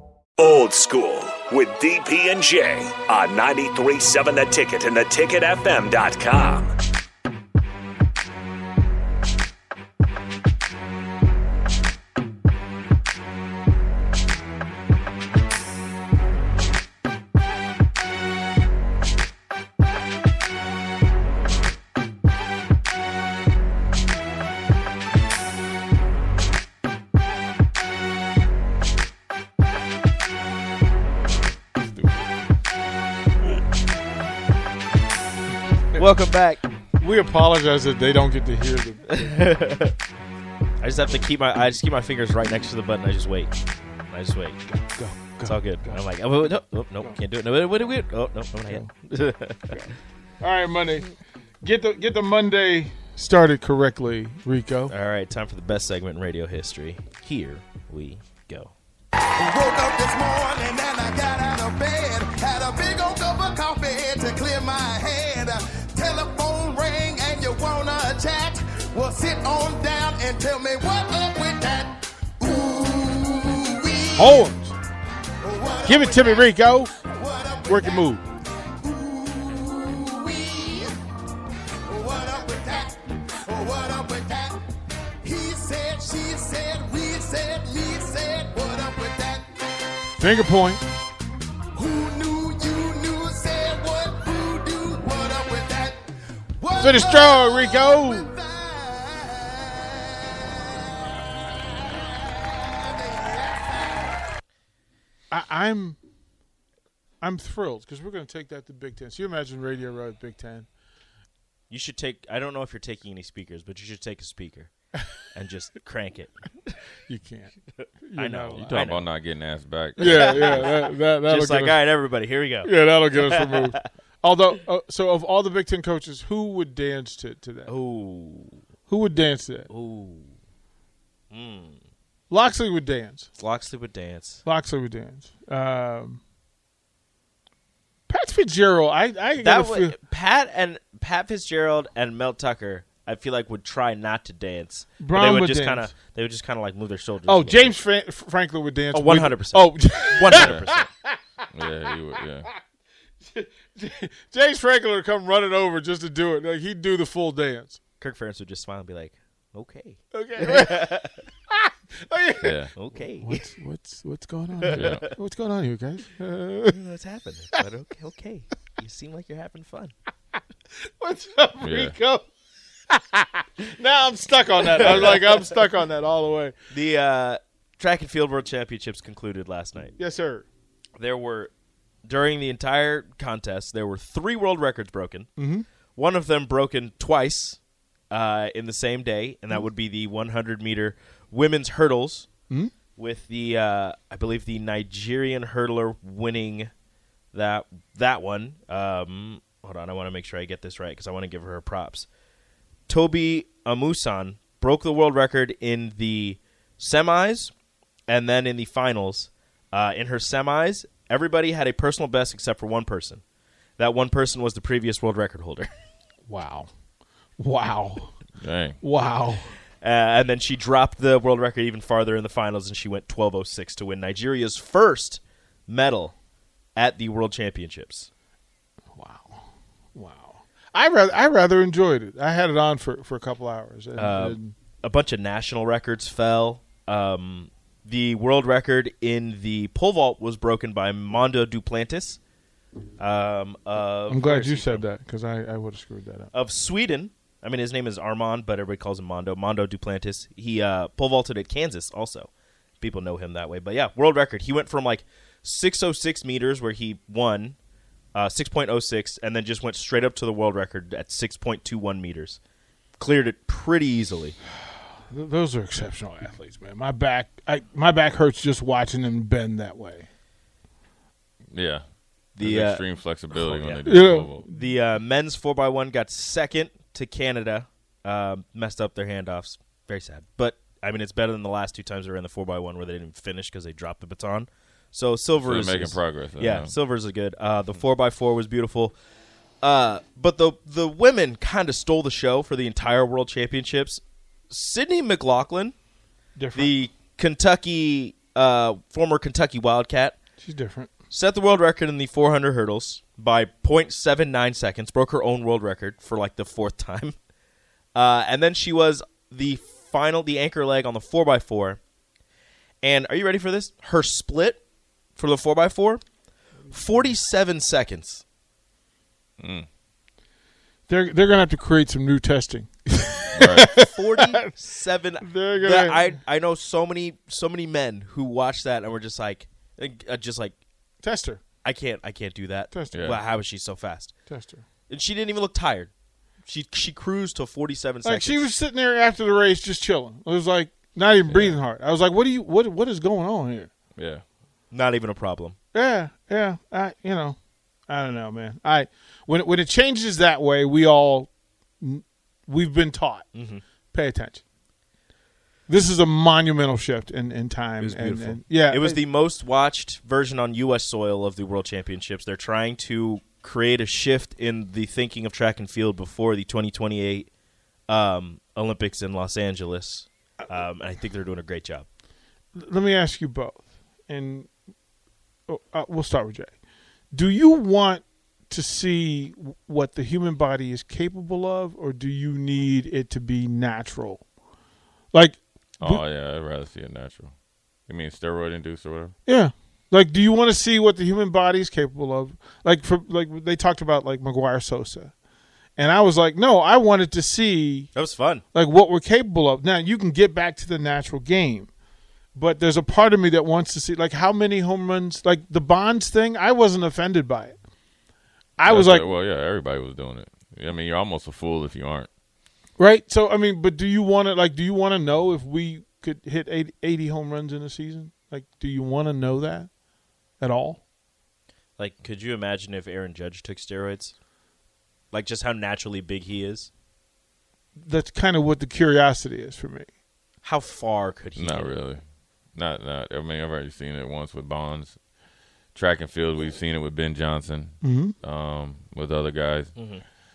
Old School with DP and J on 93.7 The Ticket and theticketfm.com. Welcome back. We apologize that they don't get to hear the. I just have to keep my I just keep my fingers right next to the button. I just wait. I just wait. Go, go, It's all good. I'm like, oh, no, no, no, can't do it. No, wait, wait, wait. Oh, no, no, not yet. All right, Monday. Get the get the Monday started correctly, Rico. all right, time for the best segment in radio history. Here we go. Woke up this morning and I got out of bed. Had a big old cup of coffee to clear my and tell me what up with that. Ooh. Give it to me, with that? Rico. What up with Work and move. Ooh, wee. What who do what up with I, I'm I'm thrilled because we're going to take that to Big Ten. So you imagine Radio Row at Big Ten. You should take. I don't know if you're taking any speakers, but you should take a speaker and just crank it. You can't. I You're know. You allowed. talking about not getting asked back? Yeah, yeah. That, that, that'll Just like, us- all right, everybody, here we go. Yeah, that'll get us removed. Although, uh, so of all the Big Ten coaches, who would dance to, to that? Ooh, Who would dance to that? ooh. Mm. Loxley would dance. Loxley would dance. Loxley would dance. Um, Pat Fitzgerald, I, I That gotta feel, would Pat and Pat Fitzgerald and Mel Tucker. I feel like would try not to dance. Brown they would, would just kind of they would just kind of like move their shoulders. Oh, James Fra- Franklin would dance. Oh, 100%. Oh, One hundred percent. Yeah, he would. Yeah. James Franklin would come running over just to do it. Like he'd do the full dance. Kirk Ferentz would just smile and be like, "Okay, Okay. Oh, yeah. Yeah. okay, What's what's what's going on? Here? Yeah. What's going on here, guys? Uh, I don't know what's happening, but okay, okay. You seem like you're having fun." what's up, Yeah. Rico? now I'm stuck on that. I'm like I'm stuck on that all the way. The uh, track and field world championships concluded last night. Yes, sir. There were during the entire contest there were three world records broken. Mhm. One of them broken twice uh, in the same day, and that would be the 100 meter women's hurdles. Mhm. With the uh, I believe the Nigerian hurdler winning that that one. Um, hold on, I want to make sure I get this right because I want to give her props. Tobi Amusan broke the world record in the semis and then in the finals. Uh, in her semis, everybody had a personal best except for one person. That one person was the previous world record holder. Wow. Wow. Dang. Wow. Uh, and then she dropped the world record even farther in the finals, and she went 12:06 to win Nigeria's first medal at the World Championships. Wow. Wow. I rather I rather enjoyed it. I had it on for, for a couple hours. And, Uh, and a bunch of national records fell. Um, the world record in the pole vault was broken by Mondo Duplantis. Um, of, I'm glad you said from? that because I, I would have screwed that up. Of Sweden. I mean, his name is Armand, but everybody calls him Mondo. Mondo Duplantis. He uh, pole vaulted at Kansas also. People know him that way. But yeah, world record. He went from like 606 meters where he won uh, 6.06 and then just went straight up to the world record at 6.21 meters. Cleared it pretty easily. Those are exceptional athletes, man. My back I my back hurts just watching them bend that way. Yeah. The uh, extreme flexibility oh, when yeah. they do Yeah. the uh, men's four x one got second to Canada. Um, messed up their handoffs. Very sad, but I mean it's better than the last two times they were in the four x one where they didn't finish because they dropped the baton. So silver So is making progress. Yeah, know. silvers are good. Uh, the four x four was beautiful. Uh, but the the women kind of stole the show for the entire World Championships. Sydney McLaughlin, Different. the Kentucky uh, former Kentucky Wildcat, She's different. Set the world record in the 400 hurdles by 0.79 seconds. Broke her own world record for like the fourth time. Uh, and then she was the final, the anchor leg on the 4x4. And are you ready for this? Her split for the 4x4, 47 seconds. They're they're gonna have to create some new testing. Right. 47 They're gonna- That- I I know so many so many men who watch that and were just like uh, just like Tester. I can't I can't do that. Test her. Yeah. Well, how is she so fast? Tester. And she didn't even look tired. She she cruised to 47 Like seconds. she was sitting there after the race just chilling. It was like not even breathing hard. I was like, "What do you what what is going on here?" yeah. not even a problem. Yeah, yeah. I you know, I don't know, man. I when it, when it changes that way, we all we've been taught. Mm-hmm. Pay attention. This is a monumental shift in, in time. It was and- beautiful. and- yeah, It was the most watched version on U.S. soil of the World Championships. They're trying to create a shift in the thinking of track and field before the 2028 um, Olympics in Los Angeles. Um, and I think they're doing a great job. let me ask you both, and oh, uh, we'll start with Jay. Do you want to see what the human body is capable of, or do you need it to be natural? Like, Oh yeah, I'd rather see it natural. You mean steroid induced or whatever? yeah, like, do you want to see what the human body is capable of? Like, for like they talked about like McGwire Sosa, and I was like, no, I wanted to see That was fun. like what we're capable of. Now you can get back to the natural game, but there's a part of me that wants to see like how many home runs, like the Bonds thing. I wasn't offended by it. I was like, it. well, yeah, everybody was doing it. I mean, you're almost a fool if you aren't. Right. So I mean, but do you want to like? Do you want to know if we could hit 80, 80 home runs in a season? Like, do you want to know that at all? Like, could you imagine if Aaron Judge took steroids? Like, just how naturally big he is. That's kind of what the curiosity is for me. How far could he? Not really. Not not. I mean, I've already seen it once with Bonds. Track and field, we've seen it with Ben Johnson, Mm-hmm. um, with other guys Mhm.